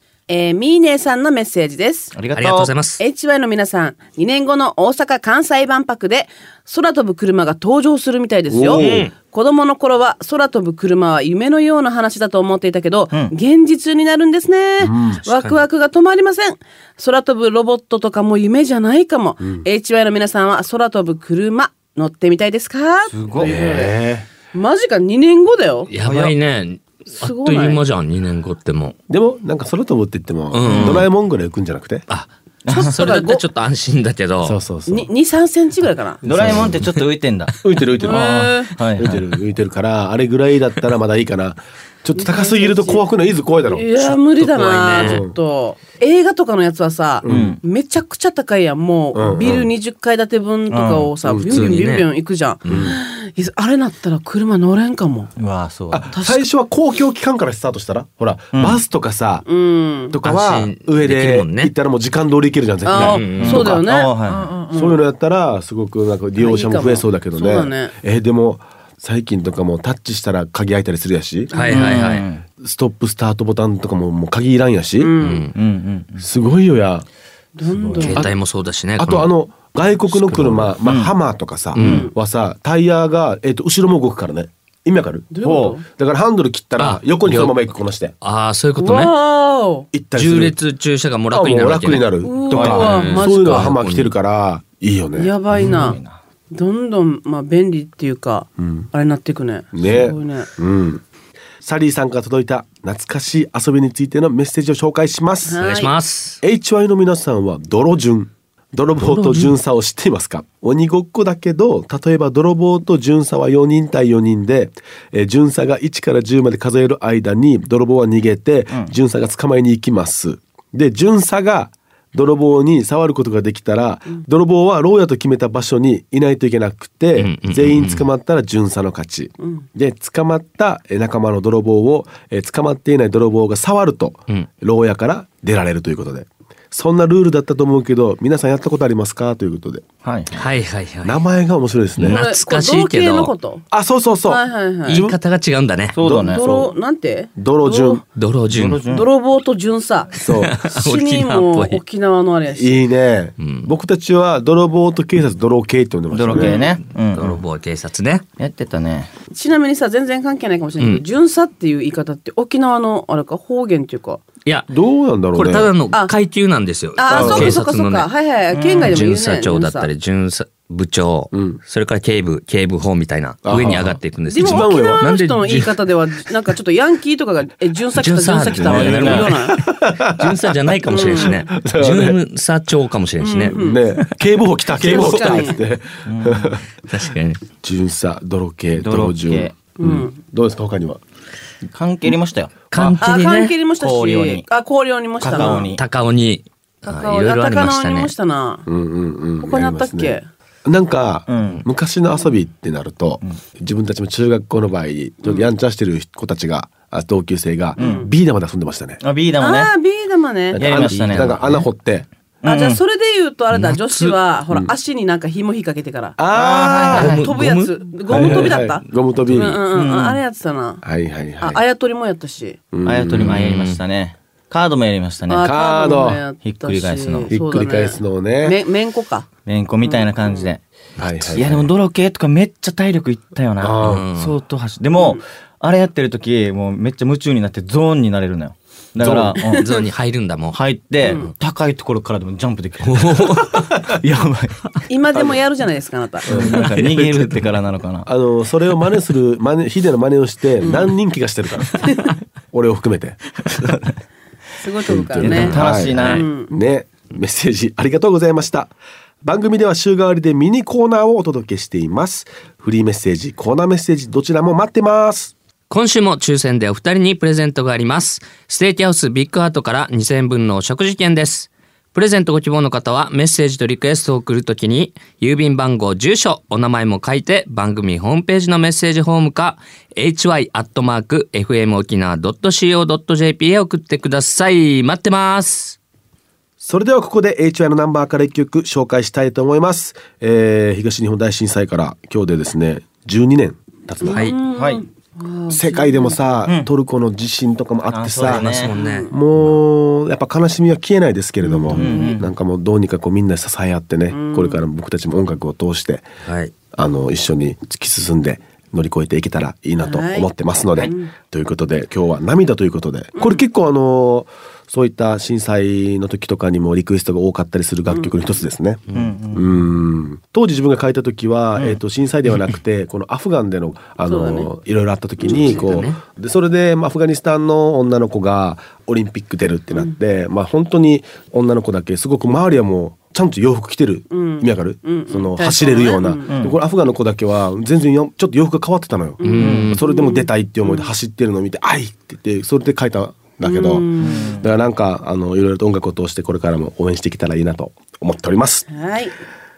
えー、ミーネーさんのメッセージですありあがりがとうとごうざいます。 HY の皆さん2年後の大阪・関西万博で空飛ぶ車が登場するみたいですよおー子供の頃は空飛ぶ車は夢のような話だと思っていたけど、現実になるんですね、ワクワクが止まりません空飛ぶロボットとかも夢じゃないかも、HY の皆さんは空飛ぶ車乗ってみたいですかすごい。マジか2年後だよやばいね。あっすごとないいう間じゃん、2年後ってもう。でもなんか空飛ぶって言っても、ドラえもんぐらい浮くんじゃなくてあ、ょっとだそれだってちょっと安心だけど。そうそうそう23センチぐらいかなドラえもんってちょっと浮いてんだ。浮いてる浮いてる浮あーはいいてる浮いてるからあれぐらいだったらまだいいかなちょっと高すぎると怖くないいず怖いだろいや無理だなちちょっと映画とかのやつはさ、めちゃくちゃ高いやんもう、ビル20階建て分とかをさ、ビュンビュ普ン通にねビュンビュン行くじゃん、いやあれなったら車乗れんかもうわぁ、そう。あ最初は公共機関からスタートしたらほら、バスとかさ、うんとかは安心でき上るでもんね行ったらもう時間通り行けるじゃん絶あ対、あ、そうだよねあはそういうのやったらすごくなんか利用者も増えそうだけどねいいかもそうだねえーでも最近とかもタッチしたら鍵開いたりするやし、はいはいはい。ストップスタートボタンとかももう鍵いらんやし、い。うんすごいよや。どんどん携帯もそうだしね。あことあの外国の車、まあ、ハマーとかさ、はさタイヤが、えっと後ろも動くからね意味わかるどういうことほだからハンドル切ったあら横にそのまま行くこのしてああ、そういうことね。わーお行ったりする重列駐車がもうあ楽にもなうるわけ楽ねになるうとわかマジかそういうのはハマー来てるからいいよねやばいなどんどんまあ便利っていうか、あれになっていくねねすごいねうんサリーさんから届いた懐かしい遊びについてのメッセージを紹介しますお願いします。 HY の皆さんは泥順泥棒と巡査を知っていますか鬼ごっこだけど例えば泥棒と巡査は4人対4人で、えー巡査が1から10まで数える間に泥棒は逃げて、巡査が捕まえに行きますで巡査が泥棒に触ることができたら、泥棒は牢屋と決めた場所にいないといけなくて、全員捕まったら巡査の勝ち、で捕まったえー仲間の泥棒をえー捕まっていない泥棒が触ると、牢屋から出られるということでそんなルールだったと思うけど皆さんやったことありますかということではい。はいはいはい。名前が面白いですね、な懐かしいけどこれ同型のこと。あそうそうそう、はいはいはい。言い方が違うんだね。そうだね。泥なんて？泥順泥順。泥泥棒と巡査。そう死にも縄っぽい沖縄のあれやし。いいね、僕たちは泥棒と警察泥系って呼んでましたね泥系ね。うん。泥棒警察ね。やってたね。ちなみにさ全然関係ないかもしれないけど、巡査っていう言い方って沖縄のあれか方言っていうか。いや、どうなんだろうねこれただの階級なんですよ。ああ、そう警かそうか察そのうねか。。はいはい。県外でも言うね。巡査長だったり、巡査部長、それから警部、警部補みたいな、上に上がっていくんですでけども沖縄の人の言巡い方ではなんかちょっとヤンキーとかが「え巡査来た巡巡査査来た」みたいな言わない巡査じゃないかもしれんしね。巡査長かもしれんしね。ね警部補来た警部補来たっ確つかっにて確かに。巡査泥系泥泥系順うんどうですか他には関係ありましたよ。関あ係関係ね。りました高陵にしあ高陵にもしたな高尾に高尾に、高あい尾ろいろありま高し尾たにねも。したなうんうんうん他にあったっやけりますねなんかん昔の遊びってなると自分たちも中学校の場合ちょっとやんちゃしてる子たちがあ同級生がビー玉で遊んでましたねあ、ビーダもね。ああビー玉ねやりましたねなんか穴掘ってあじゃあそれで言うとあれだ女子はほら足になんか紐引っ掛けてからあーはいはい飛ぶやつゴム飛びだったゴム飛びうんうはんうんああれやってたないはいあはあいやとりもやったしあやとりもやりましたね。カードもやりましたね。あカードカもやたしひっくり返すのひっくり返すのをねめめんこかめんこみたいな感じで。はいはいやでも泥系とかめっちゃ体力いったよな。相当走でも、あれやってる時、もうめっちゃ夢中になってゾーンになれるのよ。だから、うんゾーンに入るんだもん。入って、高いところからでもジャンプできる。 やばい。今でもやるじゃないですかあなたなんか逃げるってからなのかな。あのそれを真似する真似ヒデの真似をして何人気がして るから俺を含めてすごい飛ぶからいやねでも楽しいなはねメッセージありがとうございました番組では週替わりでミニコーナーをお届けしていますフリーメッセージコーナーメッセージどちらも待ってます今週も抽選でお二人にプレゼントがあります。ステーキハウスビッグハートから2000円分のお食事券です。プレゼントご希望の方はメッセージとリクエストを送るときに、郵便番号、住所、お名前も書いて、番組ホームページのメッセージフォームか、hy.fmokina.co.jp へ送ってください。待ってます。それではここで HY のナンバーから一曲紹介したいと思います、えー東日本大震災から今日でですね12年経つの、はい。はい。世界でもさ、トルコの地震とかもあってさあそうだねもんね。もうやっぱ悲しみは消えないですけれども、なんかもうどうにかこうみんなで支え合ってね、これからも僕たちも音楽を通してはい。あの一緒に突き進んで乗り越えていけたらいいなとはい思ってますので、ということで今日は涙ということでこれ結構あのそういった震災の時とかにもリクエストが多かったりする楽曲の一つですね。うん当時自分が書いた時は、えー、と震災ではなく てこのアフガンでのあそうだの、いろいろあった時にこう、ねでそれで、まあ、アフガニスタンの女の子がオリンピック出るってなって、まあ本当に女の子だけすごく周りはもうちゃんと洋服着てる、意味わかる、その走れるような、でこれアフガンの子だけは全然よちょっと洋服が変わってたのよ、それでも出たいって思いで走ってるのを見て「あい!」って言ってそれで書いたんだけど、だからなんかあのいろいろと音楽を通してこれからも応援していけたらいいなと思っております。はい